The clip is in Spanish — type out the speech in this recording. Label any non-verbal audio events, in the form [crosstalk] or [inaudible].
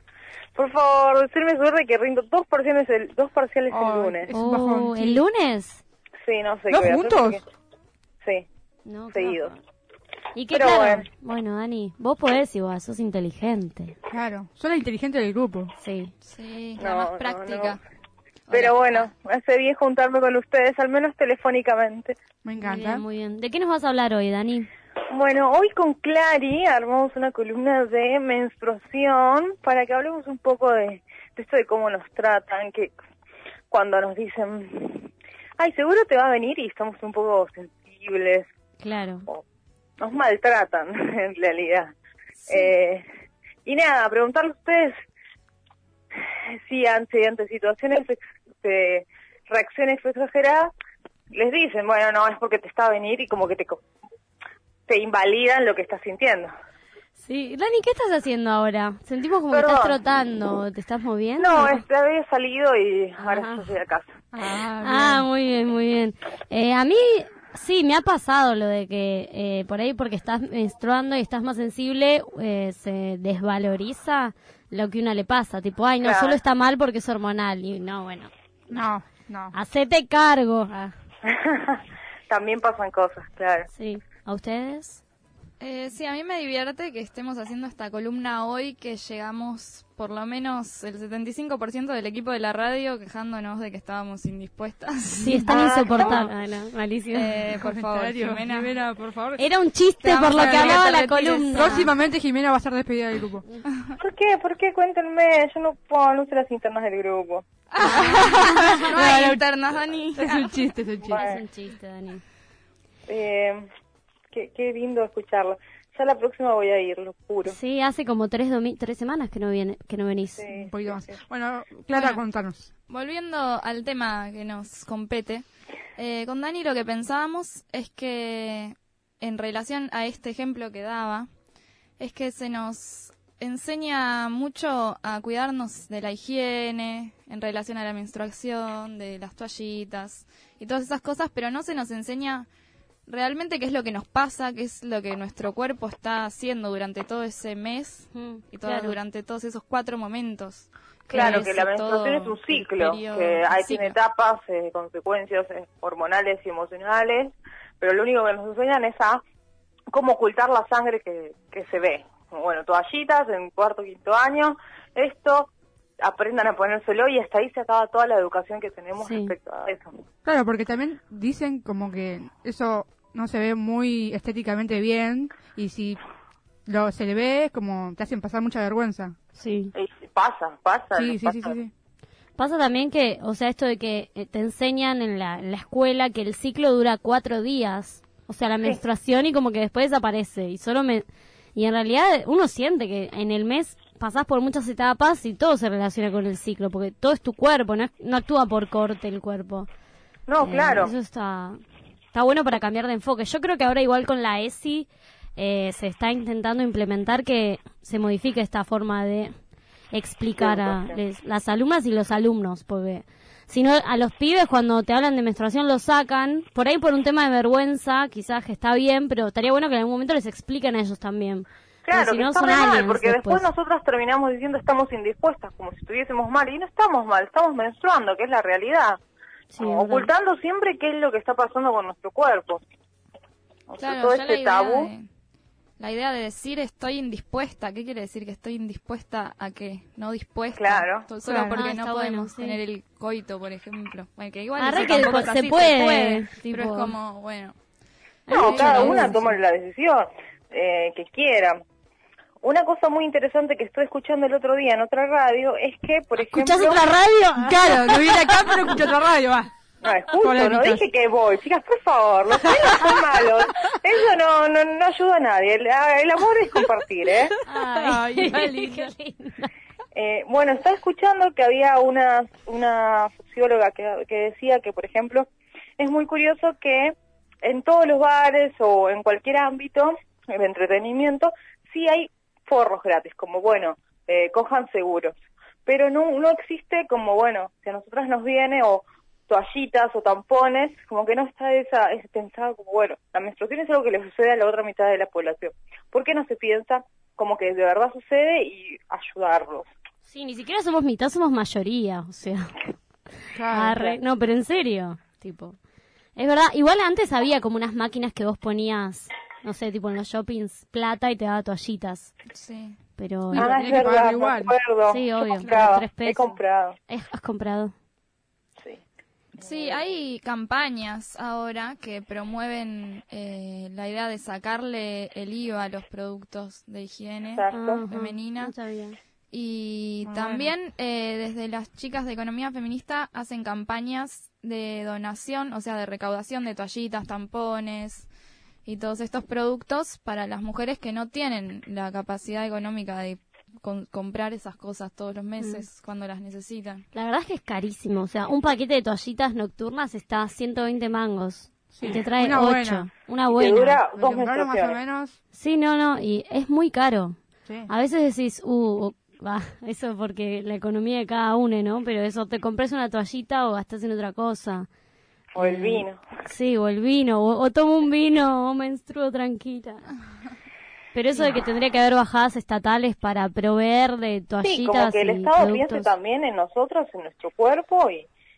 Por favor, decirme suerte que rindo dos parciales el, dos parciales Ay, el lunes. Es un bajón, Oh, sí. ¿El lunes? Sí, no sé ¿Dos qué voy a hacer juntos? porque- Sí. No, qué Seguidos. bajón. ¿Y qué Pero claro? bueno. Bueno, Dani, vos podés igual, sos inteligente. Claro. Son la inteligente del grupo. Sí. Sí, No, la más no, práctica. no. Pero bueno, hace bien juntarme con ustedes, al menos telefónicamente. Me Muy encanta. bien, muy bien. ¿De qué nos vas a hablar hoy, Dani? Bueno, hoy con Clary armamos una columna de menstruación para que hablemos un poco de, de esto de cómo nos tratan, que cuando nos dicen, ay, seguro te va a venir y estamos un poco sensibles, Claro. o nos maltratan [laughs] en realidad. Eh, y nada, preguntarle a ustedes si ante, ante situaciones ex- de reacciones exageradas les dicen, bueno, no, es porque te está a venir y como que te, co- te invalidan lo que estás sintiendo. Sí. Dani, ¿qué estás haciendo ahora? Sentimos como que Perdón. estás trotando, ¿te estás moviendo? No, esta vez he salido y Ajá. ahora estoy a casa. Ah, muy bien, muy bien. Eh, a mí sí, me ha pasado lo de que eh, por ahí porque estás menstruando y estás más sensible, eh, se desvaloriza lo que una le pasa. Tipo, ay, no, Claro. solo está mal porque es hormonal. Y no, bueno, No, no. hacete cargo. Ah, [laughs] También pasan cosas, claro. sí. ¿A ustedes? Eh, sí, a mí me divierte que estemos haciendo esta columna hoy, que llegamos por lo menos el 75% del equipo de la radio quejándonos de que estábamos indispuestas. [laughs] Sí, están Ah, insoportables. Ah, no, malísimo. [laughs] Eh, por favor, Comentario, [laughs] Jimena. Jimena, por favor. Era un chiste Te por vamos lo a que agregar hablaba la tarjetitas. columna. Próximamente Jimena va a estar despedida del grupo. ¿Por qué? ¿Por qué? Cuéntenme. Yo no puedo, no sé las internas del grupo. No hay internas, Dani. Es un chiste, es un chiste. Es un chiste, Dani. Eh, qué, qué lindo escucharlo. Ya la próxima voy a ir, lo juro. Sí, hace como tres, domi- tres semanas que no, viene, que no venís. Sí, Un poquito más. Bueno, Clara, Bueno. contanos. Volviendo al tema que nos compete, eh, con Dani lo que pensábamos es que en relación a este ejemplo que daba, es que se nos enseña mucho a cuidarnos de la higiene, en relación a la menstruación, de las toallitas y todas esas cosas, pero no se nos enseña realmente qué es lo que nos pasa, qué es lo que nuestro cuerpo está haciendo durante todo ese mes Mm, y todas- claro. durante todos esos cuatro momentos. Claro, que es la todo menstruación es un el ciclo, periodo, que un hay, ciclo. tiene etapas, eh, consecuencias eh, hormonales y emocionales, pero lo único que nos enseñan es a cómo ocultar la sangre que, que se ve. Bueno, toallitas en cuarto, quinto año, esto aprendan a ponérselo y hasta ahí se acaba toda la educación que tenemos Sí. respecto a eso. Claro, porque también dicen como que eso no se ve muy estéticamente bien y si lo se le ve es como te hacen pasar mucha vergüenza. Sí. Y pasa, pasa. Sí, sí, pasa. sí, sí, sí. Pasa también que, o sea, esto de que eh, te enseñan en la, en la escuela que el ciclo dura cuatro días. O sea, la menstruación y como que después desaparece. Y solo me... Y en realidad uno siente que en el mes pasás por muchas etapas y todo se relaciona con el ciclo, porque todo es tu cuerpo, no, es- no actúa por corte el cuerpo. No, Eh, Oh, claro. Eso está, está bueno para cambiar de enfoque. Yo creo que ahora igual con la ESI eh, se está intentando implementar que se modifique esta forma de explicar a les- las alumnas y los alumnos, porque si no, a los pibes cuando te hablan de menstruación lo sacan, por ahí por un tema de vergüenza, quizás que está bien, pero estaría bueno que en algún momento les expliquen a ellos también. Claro, Porque si que no, está son re mal, aliens porque después. después. nosotras terminamos diciendo estamos indispuestas, como si estuviésemos mal, y no estamos mal, estamos menstruando, que es la realidad. Sí, Como es verdad. ocultando siempre qué es lo que está pasando con nuestro cuerpo. O sea, Claro, todo ya este la idea tabú. de- la idea de decir estoy indispuesta, ¿qué quiere decir que estoy indispuesta a qué? No dispuesta. Claro. To- Solo Claro. Ah, porque está no bueno, podemos sí. tener el coito, por ejemplo. Bueno, que igual Arre eso que tampoco po- es se así, puede, pero tipo. es como, bueno. No, Hay cada mucho una de toma la decisión eh, que quiera. Una cosa muy interesante que estoy escuchando el otro día en otra radio es que, por ejemplo... ¿Escuchás otra radio? Claro, lo vi acá pero escucho otra radio, va. No, escucho, Ah, no Polémicas. dije que voy. Chicas, por favor, los celos son [laughs] malos. Eso no, no, no ayuda a nadie. El, el amor es compartir, ¿eh? Ay, qué Ay, [laughs] qué linda. linda. Eh, bueno, estaba escuchando que había una, una socióloga que, que decía que, por ejemplo, es muy curioso que en todos los bares o en cualquier ámbito el entretenimiento, sí hay forros gratis, como bueno, eh, cojan seguros. Pero no, no existe como bueno, que a nosotras nos viene o toallitas o tampones, como que no está esa, es pensado como bueno, la menstruación es algo que le sucede a la otra mitad de la población. ¿Por qué no se piensa como que de verdad sucede y ayudarlos? Sí, ni siquiera somos mitad, somos mayoría, o sea. Arre, Ah, no, pero en serio, tipo. Es verdad, igual antes había como unas máquinas que vos ponías, no sé, tipo en los shoppings, plata y te daba toallitas. Sí. Pero Ah, Ah, tenés es que pagar verdad, me igual. acuerdo. Sí, Yo obvio, compraba, tres He pesos. comprado. eh, has comprado. Sí. Sí, hay campañas ahora que promueven eh, la idea de sacarle el IVA a los productos de higiene. Exacto. Ajá, Femenina. no sabía. Y Muy también eh, desde las chicas de economía feminista hacen campañas de donación, o sea, de recaudación de toallitas, tampones y todos estos productos para las mujeres que no tienen la capacidad económica de con- comprar esas cosas todos los meses cuando las necesitan. La verdad es que es carísimo. O sea, un paquete de toallitas nocturnas está a 120 mangos. Y te trae Una 8. buena. Una Y te buena. dura Lo dos compraron más o menstruaciones. menos. Sí, no, no. Y es muy caro. Sí. A veces decís, uh, va, [laughs] eso porque la economía de cada uno, ¿no? Pero eso, te compras una toallita o gastas en otra cosa. O el vino. Sí, o el vino, o, o tomo un vino, o menstruo tranquila. Pero eso de que tendría que haber bajadas estatales para proveer de toallitas Sí, como que el y Estado piense productos. también en nosotros, en nuestro cuerpo y,